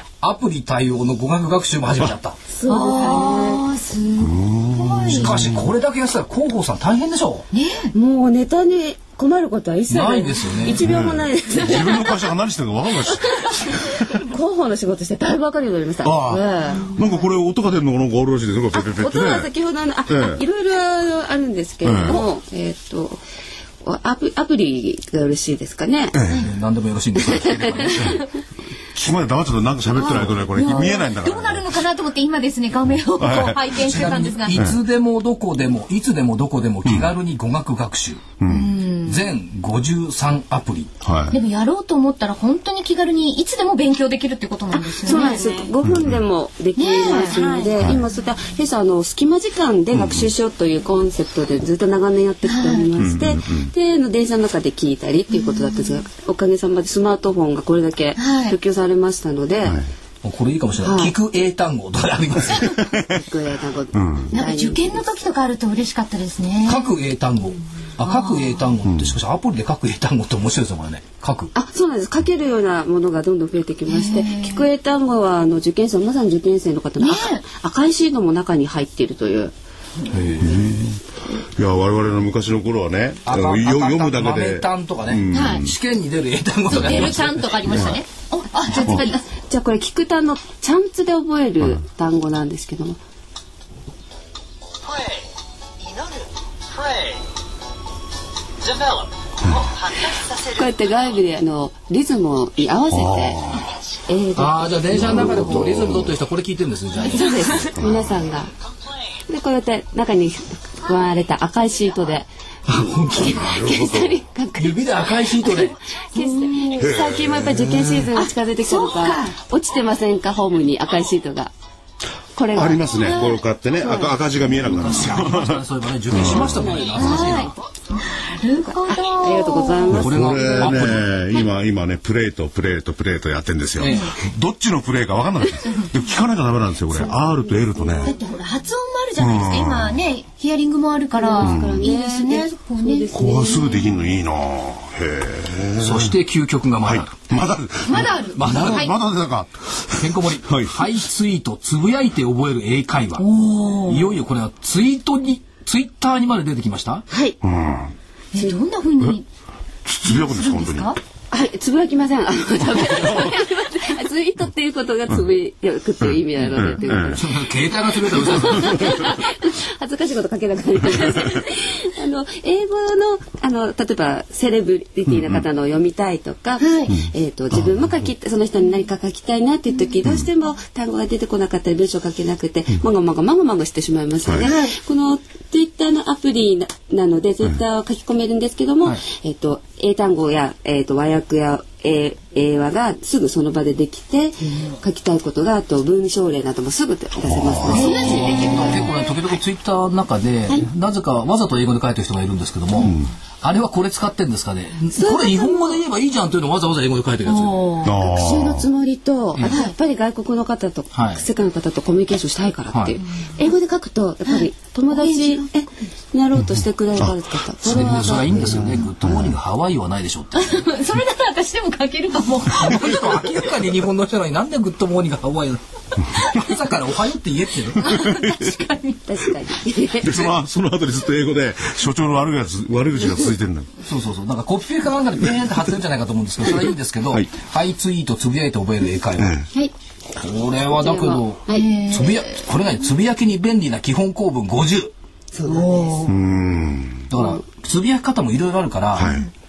アプリ対応の語学学習も始めちゃった。そうですね。すごい。しかし、これだけやったら広報さん大変でしょう。ねもうネタに困ることは一切ないですよね。一秒もないです。自分の会社が何してるか分かんないし。広報の仕事してだいぶ分かるようになりました。なんかこれ音が出るのがなんかあるらしいですよ。音は先ほどのあ、いろいろあるんですけれども、えっと。アプアプリがよろしいですかね。ええ、何でもよろしいんですか。そこまで黙ってとなんか喋ってないとねこれ見えないんだから、どうなるのかなと思って今ですね画面をこう拝見してたんですが、いつでもどこでもいつでもどこでも気軽に語学学習、うん、全53アプリ、はい、でもやろうと思ったら本当に気軽にいつでも勉強できるってことなんですよね。そうなんです。5分でもできますので、ねはい、今そういった弊社あの隙間時間で学習しようというコンセプトでずっと長年やってきておりまして、での電車の中で聞いたりっていうことだったんですが、おかげさまでスマートフォンがこれだけ普及されましたので。これいいかもしれない。聞く英単語とかあります。聞く英単語。なんか受験の時とかあると嬉しかったですね。書く英単語。あ、書く英単語ってしかしアプリで書く英単語って面白いですよこれね。書く。あ、そうなんです。書けるようなものがどんどん増えてきまして、聞く英単語はあの受験生まさに受験生の方の赤いシートも中に入っているという。いや我々の昔の頃はね読むだけで。単とかね、はい、試験に出る英単語とか出る単とかありましたね。あじゃあじゃあこれ聞く単のチャンツで覚える単語なんですけども。こうやって外部であのリズムに合わせてああじゃあ電車の中でこうリズム取ってる人はこれ聞いてるんですねじゃあ。そうです皆さんが。でこうやって中に加われた赤いシートで。本気指で赤いシートで。最近もやっぱり受験シーズンが近づいてきたのか。落ちてませんか？ホームに赤いシートが。これありますね。これを買ってね、赤赤字が見えなくなるんですよ。そういえばね、受験しましたもんるほど。ありがとうございます。これね、今今ね、プレートプレートプレートやってんですよ。どっちのプレーかわかんない。で聞かなきゃダメなんですよ。これ R と L とね。だってほら発音もあるじゃないですか。今ね、ヒアリングもあるからいいですね。ここはすぐできるのいいな。そして究極がまだある。まだある。まだある。まだある。まだ出たか。てんこ盛り。はい。ハイツイート、つぶやいて覚える英会話。いよいよこれはツイートに、ツイッターにまで出てきました？はい。うん。え、どんな風に。つぶやくんですか、本当に。はい、つぶやきません。あの、ツイートっていうことがつぶやくっていう意味なので、携帯がつぶやた恥ずかしいこと書けなくなりました。あの、英語の、あの、例えば、セレブリティの方の読みたいとか、えっと、自分も書き、その人に何か書きたいなっていう時、どうしても単語が出てこなかったり、文章書けなくて、もごもごもごもごしてしまいますよね。この、ツイッターのアプリなので、ツイッターを書き込めるんですけども、えっと、英単語や、えっと、和訳や英英話がすぐその場でできて、書きたいことがあと文章例などもすぐ出せますので、結構ね時々ツイッターの中で、なぜかわざと英語で書いてる人がいるんですけども、あれはこれ使ってんですかね？これ日本語で言えばいいじゃんというのをわざわざ英語で書いてるやつ。学習のつもりと、あとやっぱり外国の方と、世界の方とコミュニケーションしたいからっていう。英語で書くと、やっぱり友達、え、なろうとしてくれる方。それは、それはいいんですよね。グッドモーニングハワイはないでしょって。それなら私でも書けるかも。明らかに日本の人なのになんでグッドモーニングハワイ朝からおはようって言えって確かに。確かに。で、その、その後にずっと英語で、所長の悪口悪口が続いてるんだ。そうそうそう。なんかコピペかなんかでペーンって貼ってるんじゃないかと思うんですけど、それはいいんですけど、はい、ハイツイートつぶやいて覚える英会話。はい。これはだけど、つぶや、これがつぶやきに便利な基本構文50。そうなんです。だから、つぶやき方もいろいろあるから、はい